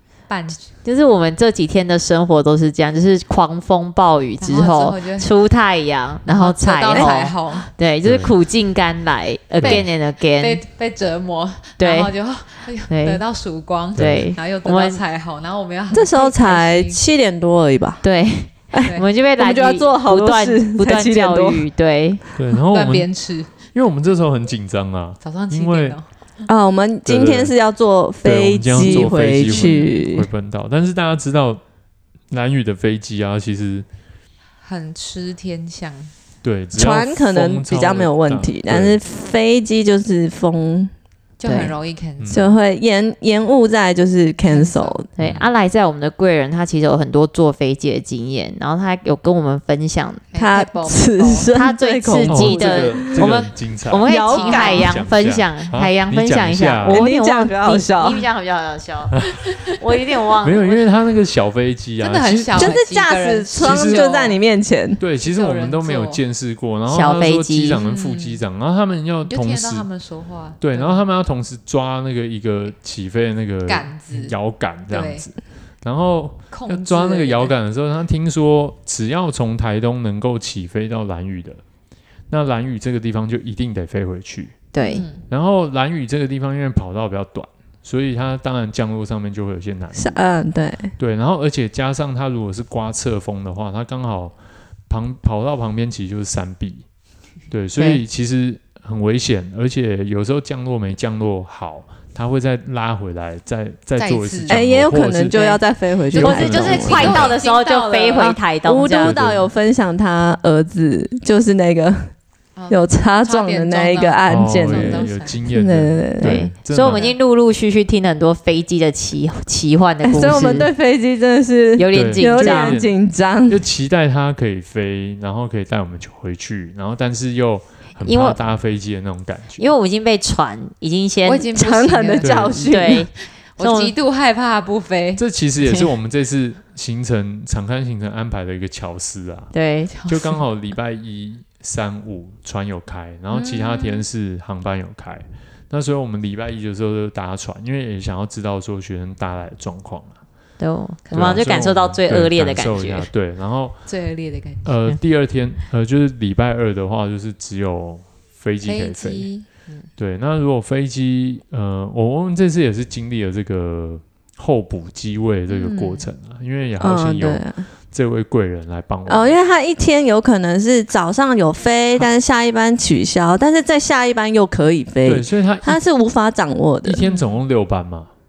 半就是我们这几天的生活都是这样，就是狂风暴雨之然后后之后就出太阳，然后扯彩哦到虹，彩虹，对，就是对苦尽甘来被，again and again，被被折磨，然对后就哎呦对得到曙光，对然后又得我到们彩虹，然后我们要这时候才很开哦心七点多而已吧？对，对 我们就被我来们就要做好不多断事不断才七点教多育，对，对，然 后我乱们因边吃，为我们这时候很紧张啊，早上七因为点哦，啊，我们今天是要坐对，我飞们将机坐飞机去回，本岛，但是大家知道蓝雨的飞机啊，其实很吃天香，对只要 船可能风比超较没有问题，大但是飞机就是风就对很容易 cancel。嗯就会延延误在就是 cancel。对嗯，阿来在我们的贵人，他其实有很多坐飞机的经验，然后他有跟我们分享，嗯哎他太饱此饱生他最恐怖哦刺激这的个这个我们很精彩，我们可以遥请感海洋分享，啊海洋分你享讲一下我有哎点你讲忘，比较好笑你你讲比较好笑， 我有点忘了，没有，因为他那个小飞机啊，真的很其实小， 就是驾驶舱就在你面前，对，其实有我们人都没有坐见识过。然后小他飞说机机长跟副机长，然后他们要嗯你就听同得时到他们说话。对，然后他们要同时抓那个一个起飞的那个杆子摇杆这对样子。然后控要制抓那个摇人杆的时候，他听说只要从台东能够起飞到兰屿的，那兰屿这个地方就一定得飞回去。对，嗯然后兰屿这个地方因为跑道比较短，所以它当然降落上面就会有些难度。是嗯对，对，然后而且加上它如果是刮侧风的话，它刚好旁跑道旁边其实就是山壁，对，所以其实很危险，而且有时候降落没降落好，它会再拉回来，再再再做一一次次降落，哎，也有或者可能是就要再飞回去有或可台者能中。就是快到的时候就飞回台无东这都样。岛有分享他儿子就是那个啊有擦撞的那一个案件哦差点撞的，到有有经对验的，对对对对，真的所以我们已经陆陆续续听了很多飞机的奇奇幻哦的对，故事，哎所以我们对飞机真的是有点紧有张点。紧张，就期待它可以飞，然后可以带我们去回去，然后但是又很因为怕搭飞机的那种感觉，因为我已经被传，已经先我已经不长行啊长的了，教训。对，我极度害怕不飞。这其实也是我们这次行程场刊行程安排的一个巧思啊。对就刚好礼拜一、三、五船有开，然后其他嗯天是航班有开。那所以我们礼拜一的时候就搭船，因为也想要知道说学生大来的状况啊对，我对啊们就感受到最所以我恶们劣对的感受一觉嗯下。对，然后最恶劣的感觉。呃，第二天呃就是礼拜二的话，就是只有飞机可飞以飞。机对，那如果飞机呃，我们这次也是经历了这个候补机位这个过程啊，因为也好嗯，像有对。这位贵人来帮我们。哦，因为他一天有可能是早上有飞，但是下一班取消，但是在下一班又可以飞对，，所以他他是无法掌握一的一。天总共六班嘛。